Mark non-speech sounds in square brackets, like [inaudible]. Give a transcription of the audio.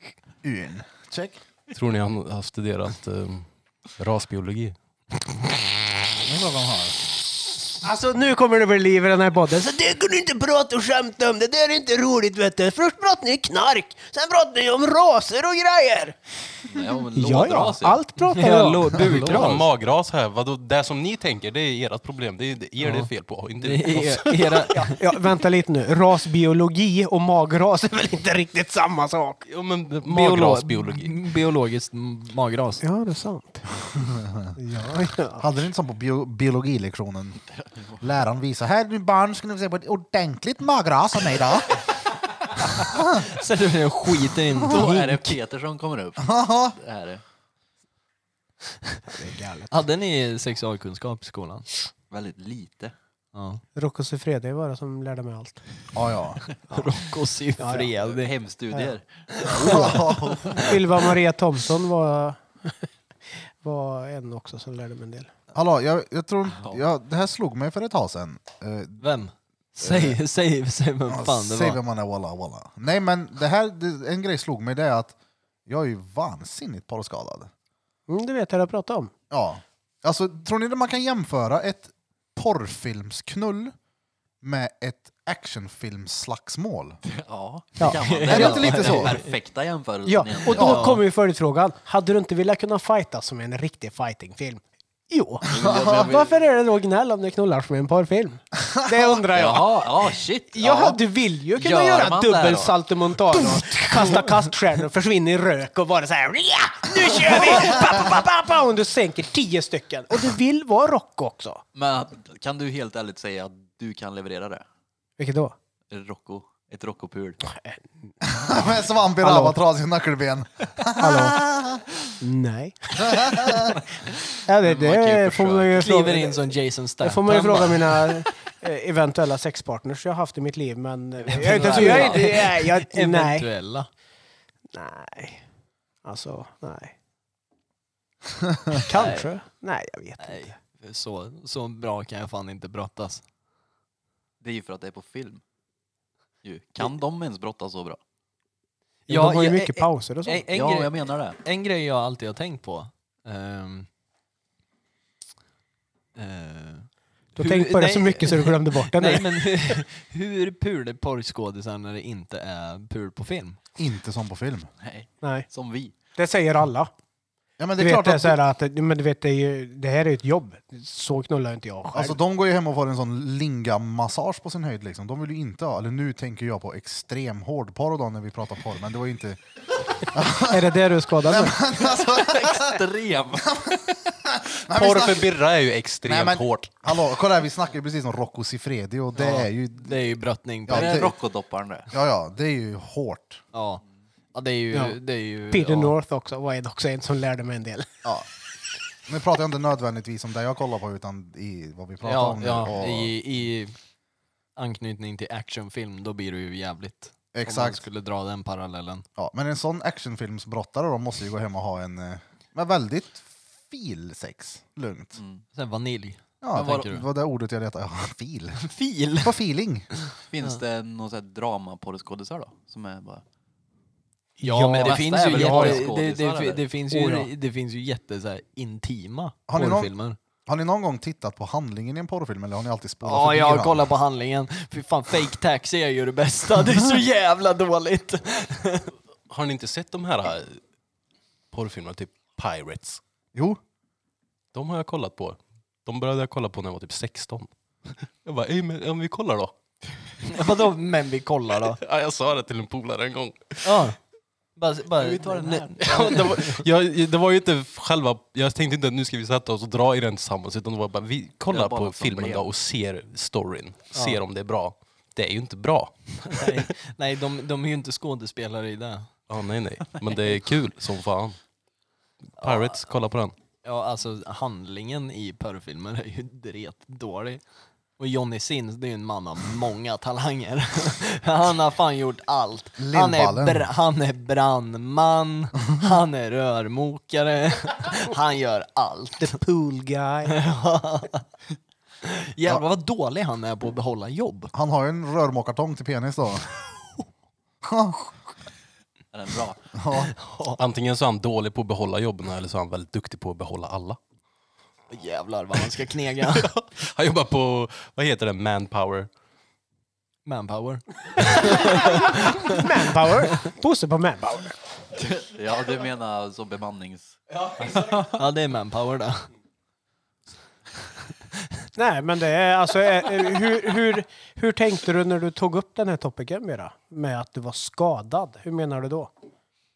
Un. Check. Tror ni han har studerat eh, rasbiologi? Det är klart han har. Alltså nu kommer det bli liv i den här podden. Så det kan du inte prata och skämta om. Det där är inte roligt vet du. Först pratar ni knark. Sen pratar ni om raser och grejer. Nej, om Ja, ja. lådras, Allt pratar Ja, jag om. lo- Jag har bukras. magras här. Vadå? Det som ni tänker, det är ert problem. Det är det är er det är fel på. Inte oss. E- [laughs] era, Ja, vänta lite nu. Rasbiologi och magras är väl inte riktigt samma sak? Jo, men biolo- magrasbiologi. Biologiskt m- magras. Ja, det är sant. ja, ja. Hade ni inte sånt på bio, biologilektionen? Läraren visade, här nu barn ska ni få se på ett ordentligt magras av mig [laughs] idag. [laughs] Sätter du den skiten [laughs] i en Då hink. är det Peter som kommer upp. Det här är Hade ni sexualkunskap i skolan? väldigt lite. Ja. Rocco Siffredi var det som lärde mig allt. Ja, [laughs] ja. Rock och Siffredi. Hemstudier. Ylva Maria Thomsson var, var en också som lärde mig en del. Hallå, jag, jag tror jag, det här slog mig för ett tag sedan. Eh, Vem? Eh. Säg, säg, säg vem fan Säg det var. vem man är, walla walla. Nej men det här, det, en grej slog mig det är att jag är ju vansinnigt porrskadad. Mm, det vet jag, jag pratade om. Ja. Alltså tror ni att man kan jämföra ett porrfilmsknull med ett [laughs] actionfilmsslagsmål? Ja, Ja. det kan man. Är det inte lite så? Perfekta jämförelsen Ja, och egentligen. då kommer ju följdfrågan. Hade du inte velat kunna fighta som en riktig fightingfilm? Jo. [laughs] Varför är det då gnäll om det knullar som i en porrfilm? Det undrar jag. Jaha, ja shit. Ja, Ja. du vill ju kunna Gör göra man det då? dubbel saltomortano, kasta kaststjärnor, försvinna i rök och vara så här ja, nu kör vi! Pa, pa, pa, pa, pa, och du sänker tio stycken. Och du vill vara rock också. Men kan du helt ärligt säga att du kan leverera det? Vilket då? Rocco. Ett Rocco-pul. [laughs] med svamp i röva, trasiga nackelben. [laughs] Nej. [laughs] ja, det, man kan ju det får man ju Kliver fråga. in som Jason Det Statham. får man ju fråga mina eh, eventuella sexpartners jag har haft i mitt liv, men... eh, Jag är inte så... Eventuella. Jag är inte... Nej, jag, nej. Eventuella. Nej. Alltså, nej. Kanske. Nej, jag vet inte. Nej, så, så bra kan jag fan inte brottas. Det är ju för att det är på film. Ju. Kan de ens brottas så bra? Ja, de har ju jag- mycket eh, pauser och sånt. En, en, ja, grej, jag menar det. en grej jag alltid har tänkt på. ehm, eh, Du har hur- tänkt på det nej, så mycket så du glömde bort den. Nej nu. men hur, hur pular porrskådisar när det inte är pul på film? Inte som på film. Nej, Nej, som vi. det säger alla. Ja, men det Du är klart vet, det, är att så här att, men du vet, det, är ju, det här är ju ett jobb. Så knullar inte jag själv. Alltså de går ju hem och får en sån lingamassage på sin höjd liksom. De vill ju inte ha, eller nu tänker jag på extrem hårdporr då när vi pratar porr, men det var ju inte... är det det du är skadad med? [laughs] Extrem. Nej, vi Porr snack- för birra är ju extremt Nej, men- hårt. Hallå, kolla här, vi snackar ju precis om Rocco Siffredi och det är ju... Det är ju brottning på Ja, Är det det- Rocco-dopparen det? Ja, ja, det är ju hårt. Ja. ja, det är ju... Ja. Det är ju Peter ja. North också var en- också en som lärde mig en del. Ja. Nu pratar jag inte nödvändigtvis om det jag kollar på utan i vad vi pratar Ja, om nu. ja, och, i, I anknytning till actionfilm, då blir det ju jävligt. Om man exakt. skulle dra den parallellen. Ja, men en sån actionfilmsbrottare de måste ju gå hem och ha en eh, men väldigt filsex. Lugnt. Sen vanilj. Ja, Vad tänker Mm. vad du? var det ordet jag letade? Ja, fil. [laughs] Fil! [laughs] På feeling. Finns det någon sån här dramaporrskådisar då? Som är bara... Ja, Ja, men det det finns, mesta ju är väl jätte, det, porrskådisar, det, eller? det finns ju, Oh, ja. det finns ju jätte så här, intima Har ni någon- porrfilmer. Har ni någon gång tittat på handlingen i en porrfilm eller har ni alltid spårat Ja, förbi jag den? kollar på handlingen. Fy fan, fake taxi är ju det bästa. Det är så jävla dåligt. Har ni inte sett de här eh, porrfilmerna, typ Pirates? Jo, De har jag kollat på. De började jag kolla på när jag var typ 16. [laughs] Jag bara, "Ey, men om vi kollar då? [laughs] Vadå, men vi kollar då? Ja, jag sa det till en polare en gång. [laughs] [laughs] Ja. Bara, bara, ne- [laughs] Ja, det, var, jag, det var ju inte själva... Jag tänkte inte att nu ska vi sätta oss och dra i den tillsammans. Utan det var bara, vi Det kollar var bara på något filmen problem. då och ser storyn. Ser om det är bra. Det är ju inte bra. nej, nej de, de är ju inte skådespelare i det. Ja, nej, nej. Men det är kul som fan. Pirates, kolla på den. Ja, alltså handlingen i porrfilmer är ju dret dålig. Och Johnny Sins, det är ju en man av många talanger. [laughs] Han har fan gjort allt. Han är, Lindballen. br- han är brandman, han är rörmokare, [laughs] han gör allt. The pool guy. [laughs] Jävlar vad dålig han är på att behålla jobb. han har ju en rörmokartong till penis [laughs] då. Är den bra? Antingen så är han dålig på att behålla jobben eller så är han väldigt duktig på att behålla alla. Jävlar vad man ska [laughs] knega. Han jobbar på, vad heter det, manpower. Manpower. Manpower. Bosse på manpower. Ja, du menar som bemannings... Ja, det är manpower det. Nej, men det är alltså... eh, eh, Hur, hur, hur tänkte du när du tog upp den här topicen Mira? Med att du var skadad. Hur menar du då?